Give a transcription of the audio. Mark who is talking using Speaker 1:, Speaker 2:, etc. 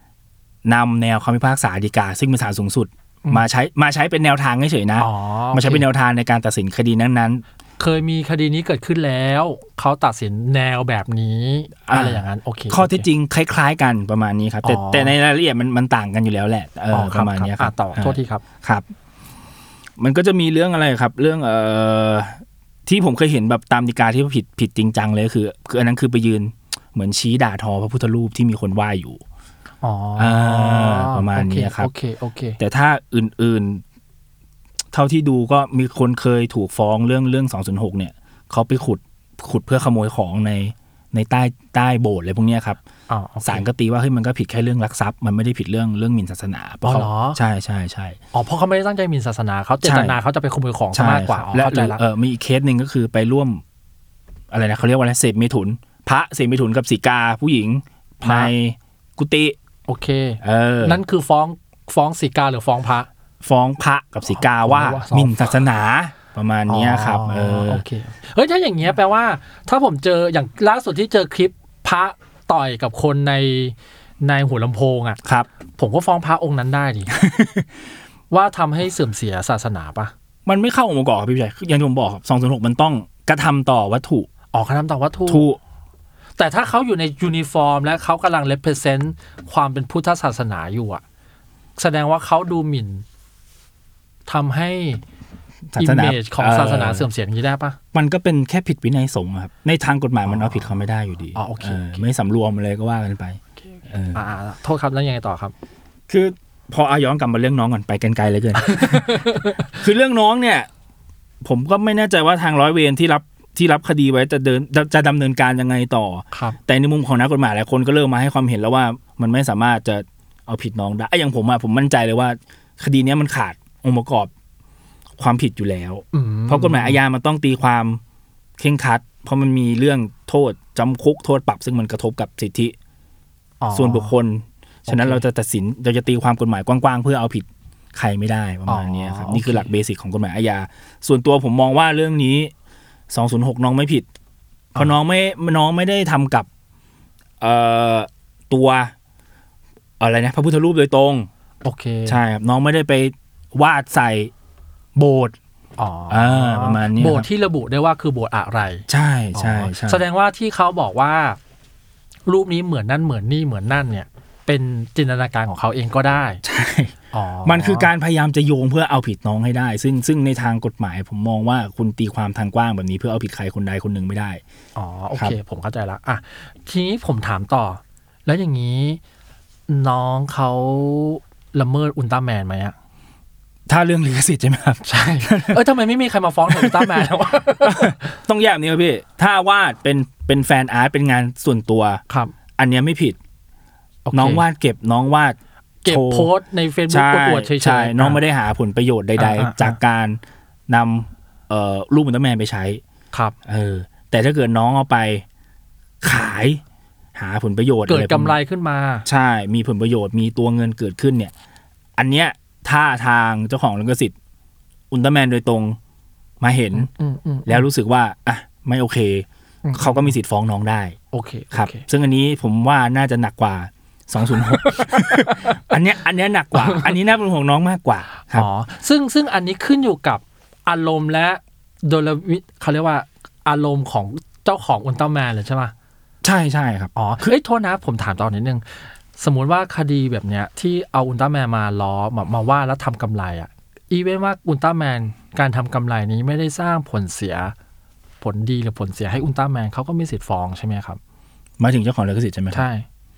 Speaker 1: นำแนวคำพิพากษาฎีกา ซึ่งเป็นศาลสูงสุด
Speaker 2: อืม
Speaker 1: มาใช้มาใช้เป็นแนวทางเฉยๆนะ
Speaker 2: อ๋อ
Speaker 1: มาใช้เป็นแนวทางในการตัดสินคดีนั้น
Speaker 2: เคยมีคดีนี้เกิดขึ้นแล้ว เขาตัดสินแนวแบบนี้อะไรอย่างนั้นโอเค
Speaker 1: ๆข้อเท็จจริงคล้าย ๆ กันประมาณนี้ครับ แต่
Speaker 2: อ๋อ
Speaker 1: แต่ในรายละเอียดมันมันต่างกันอยู่แล้วแหละเออ
Speaker 2: อ๋อค
Speaker 1: ป
Speaker 2: บ
Speaker 1: ระมาณเนี้ย
Speaker 2: ค
Speaker 1: ค
Speaker 2: รั
Speaker 1: รั
Speaker 2: บบ อ่ะต่อโทษทีครับ
Speaker 1: ครับ มันก็จะมีเรื่องอะไรครับ เรื่องเอ่อที่ผมเคยเห็นแบบตามฎีกาที่ผิดผิดจริงจังเลยคือคืออันนั้นคือไปยืนเหมือนชี้ด่าทอพระพุทธรูปที่มีคนไหว้อยู่
Speaker 2: อ๋อ
Speaker 1: อ่าประมาณเนี้ยครับ
Speaker 2: โอเคโอเคโอเค
Speaker 1: แต่ถ้าอื่นๆ เท่าที่ดูก็มีคนเคยถูกฟ้องเรื่องเรื่อง 206 เนี่ยเขาไปขุดขุดเพื่อขโมยของในในใต้ใต้โบสถ์อะไรพวกเนี้ยครับ
Speaker 2: อ๋อโอเค
Speaker 1: ศาลก็ตีว่าเฮ้ยมันก็ผิดแค่เรื่องลักทรัพย์มันไม่ได้ผิดเรื่องเรื่องหมิ่นศาสนาเพราะเขา
Speaker 2: อ๋อเหรอ
Speaker 1: ใช่ใช่ใช่
Speaker 2: อ๋อเพราะเขาไม่ได้ตั้งใจหมินศาสนาเขาเจ
Speaker 1: ใช่
Speaker 2: ตนาเขาจะไปขโมยของ
Speaker 1: ใช่
Speaker 2: มากกว่า
Speaker 1: ค
Speaker 2: อ๋
Speaker 1: รั
Speaker 2: อบ
Speaker 1: และ
Speaker 2: เข้า
Speaker 1: ห
Speaker 2: ใจ
Speaker 1: รือ
Speaker 2: ละ
Speaker 1: เออมีอีกเคสหนึ่งก็คือไปร่วม อะไรนะเขาเรียกว่าอะไรเสพเมถุน พระเสพเมถุนกับสีกาผู้หญิงในกุฏิ
Speaker 2: โอเค
Speaker 1: เออ
Speaker 2: นั่นคือฟ้องฟ้องสีกาหรือฟ้องพระ
Speaker 1: ฟ้องพระกับสีกาว่า
Speaker 2: ผมว่าสอง
Speaker 1: หมิ่นศาสนาประมาณเนี้ยครับเออ
Speaker 2: โอเคเฮ้ยถ้าอย่างเงี้ยแปลว่า ถ้าผมเจออย่างล่าสุดที่เจอคลิปพระต่อยกับคนในในหัวลำโพงอ่ะ
Speaker 1: ครับ
Speaker 2: ผมก็ฟ้องพระองค์นั้นได้ดิ ว่าทำให้เสื่อมเสียศาสนาปะ
Speaker 1: มันไม่เข้าองค์ประกอบครับพี่ชัยคืออย่างที่ผมบอกครับสองศูนย์หกมันต้องกระทำต่อวัตถุ
Speaker 2: ออกคำนามต่อวัตถุ
Speaker 1: ถูก
Speaker 2: แต่ถ้าเขาอยู่ในยูนิฟอร์ม และเขากำลัง represent ความเป็นพุทธศาสนาอยู่อะแสดงว่าเขาดูหมิ่นทำให้
Speaker 1: ศาสนา
Speaker 2: image ของศาสนา
Speaker 1: เ
Speaker 2: เสื่อมเสียอย่างนี้ได้ปะ
Speaker 1: มันก็เป็นแค่ผิดวินัยสงฆ์อะครับในทางกฎหมายมันเอาผิดเขาไม่ได้อยู่ดี
Speaker 2: อ๋อโอเคโอเค
Speaker 1: ไม่สำรวมเลยก็ว่ากันไปเออ
Speaker 2: อ่าๆโทษครับแล้วยังไงต่อครับ
Speaker 1: คือพออาย้อนกลับมาเรื่องน้องก่อนไปกันไกลเหลยเกิน คือเรื่องน้องเนี่ย ผมก็ไม่แน่ใจว่าทางร้อยเวรที่รับที่รับคดีไว้จะเดินจะจะดำเนินการยังไงต่อ
Speaker 2: ครับ
Speaker 1: แต่ในมุมของนักกฎหมายหลายคนก็เริ่มมาให้ความเห็นแล้วว่ามันไม่สามารถจะเอาผิดน้องได้ไอ้ยอย่างผมอะผมมั่นใจเลยว่า คดีเนี้ยมันขาดองค์ประกอบความผิดอยู่แล้ว
Speaker 2: อืม
Speaker 1: เพราะกฎหมายอาญามันต้องตีความเคร่งครัด เพราะมันมีเรื่องโทษจำคุกโทษปรับ ซึ่งมันกระทบกับสิทธิ
Speaker 2: อ๋อ
Speaker 1: ส่วนบุคคล ฉะนั้น
Speaker 2: โอเค
Speaker 1: เราจะตัดสิน เราจะตีความกฎหมายกว้างๆ เพื่อเอาผิดใครไม่ได้ประมาณ
Speaker 2: อ๋อ
Speaker 1: เนี้ยครับ
Speaker 2: โอเค
Speaker 1: นี่คือหลักเบสิกของกฎหมายอาญา ส่วนตัวผมมองว่าเรื่องนี้ 206 น้องไม่ผิด เพราะน้องไม่ น้องไม่ได้ทำกับ เอ่อ ตัว อะไรนะ พระพุทธรูปโดยตรง
Speaker 2: โอเค
Speaker 1: ใช่ครับ น้องไม่ได้ไปวาดใส่โบสถ์
Speaker 2: อ๋อ
Speaker 1: อ่าประมาณนี้ครับ
Speaker 2: โบสถ์ที่ระบุได้ว่าคือโบสถ์อะไร
Speaker 1: ใช่ใช่ใช่
Speaker 2: แสดงว่าที่เขาบอกว่า รูปนี้เหมือนนั่นเหมือนนี่เหมือนนั่นเนี่ย เป็นจินตนาการของเขาเองก็ได้
Speaker 1: ใช่
Speaker 2: อ๋อ
Speaker 1: มันคือการพยายามจะโยงเพื่อเอาผิดน้องให้ได้ ซึ่งซึ่งในทางกฎหมาย ผมมองว่าคุณตีความทางกว้างแบบนี้เพื่อเอาผิดใครคนใดคนหนึ่งไม่ได้
Speaker 2: อ๋อโอเค ผมเข้าใจละอ่ะทีนี้ผมถามต่อ แล้วอย่างนี้ น้องเขาละเมิดอุลตร้าแมนไหม อะ
Speaker 1: ถ้าเรื่องลิขสิทธิ์ใช่ไหมครับ
Speaker 2: ใช่ เออทำไมไม่มีใครมาฟ้องอุลตร้าแมนวะ
Speaker 1: ต้องแยกแบบนี้ครับพี่ ถ้าวาดเป็นเป็นแฟนอาร์ตเป็นงานส่วนตัว
Speaker 2: ครับ
Speaker 1: อันเนี้ยไม่ผิด
Speaker 2: โเค
Speaker 1: น้องวาดเก็บน้องวาด
Speaker 2: เก็บ
Speaker 1: โชว์
Speaker 2: โพสต์ในเฟซบุ๊ก
Speaker 1: ใช่
Speaker 2: ประกวดเฉยๆ
Speaker 1: ใช่น้องไม่ได้หาผลประโยชน์ใด
Speaker 2: อ่าอ่า
Speaker 1: ๆ จากการนำเอ่อรูปอุลตร้าแมนไปใช้
Speaker 2: ครับ
Speaker 1: เออ แต่ถ้าเกิดน้องเอาไปขายหาผลประโยชน์
Speaker 2: เกิด
Speaker 1: อะปะ
Speaker 2: กำ
Speaker 1: มาณ
Speaker 2: ไรขึ้นมา
Speaker 1: ใช่ มีผลประโยชน์ มีตัวเงินเกิดขึ้นเนี่ย อันเนี้ยถ้าทางเจ้าของลิขสิทธิ์อุลตร้าแมนโดยตรงมาเห็น
Speaker 2: อืมอืม
Speaker 1: แล้วรู้สึกว่า อ่ะ ไม่โอเค
Speaker 2: อืม
Speaker 1: เขาก็มีสิทธิ์ฟ้องน้องได้
Speaker 2: โอเค
Speaker 1: ครับ
Speaker 2: โอเ
Speaker 1: ซึ่งอันนี้ผมว่าน่าจะหนักกว่า 206 อันเนี้ยอันเนี้ยหนักกว่า อันนี้น่าเป็นห่วงน้องมากกว่าครับ
Speaker 2: อ๋อซึ่งซึ่งอันนี้ขึ้นอยู่กับอารมณ์และโดลวิเขาเรียกว่าอารมณ์ของเจ้าของอุลตร้าแมนเลยใช่ไหม
Speaker 1: ใช่ใช่ครับ
Speaker 2: อ๋อคือเอ้ยโทษนะผมถามตอนนิดนึง สมมุติว่าคดีแบบเนี้ย ที่เอาอุลตร้าแมนมาล้อมามาว่าแล้วทำกำไรอ่ะ อีเวนว่าอุลตร้าแมนการทำกำไรนี้ไม่ได้สร้างผลเสีย ผลดีหรือผลเสียให้อุลตร้าแมนเขาก็มีสิทธิ์ฟ้องใช่ไหมครับ
Speaker 1: มาถึงเจ้าของลิขสิทธิ์ใช่ไหมครับ
Speaker 2: ใช่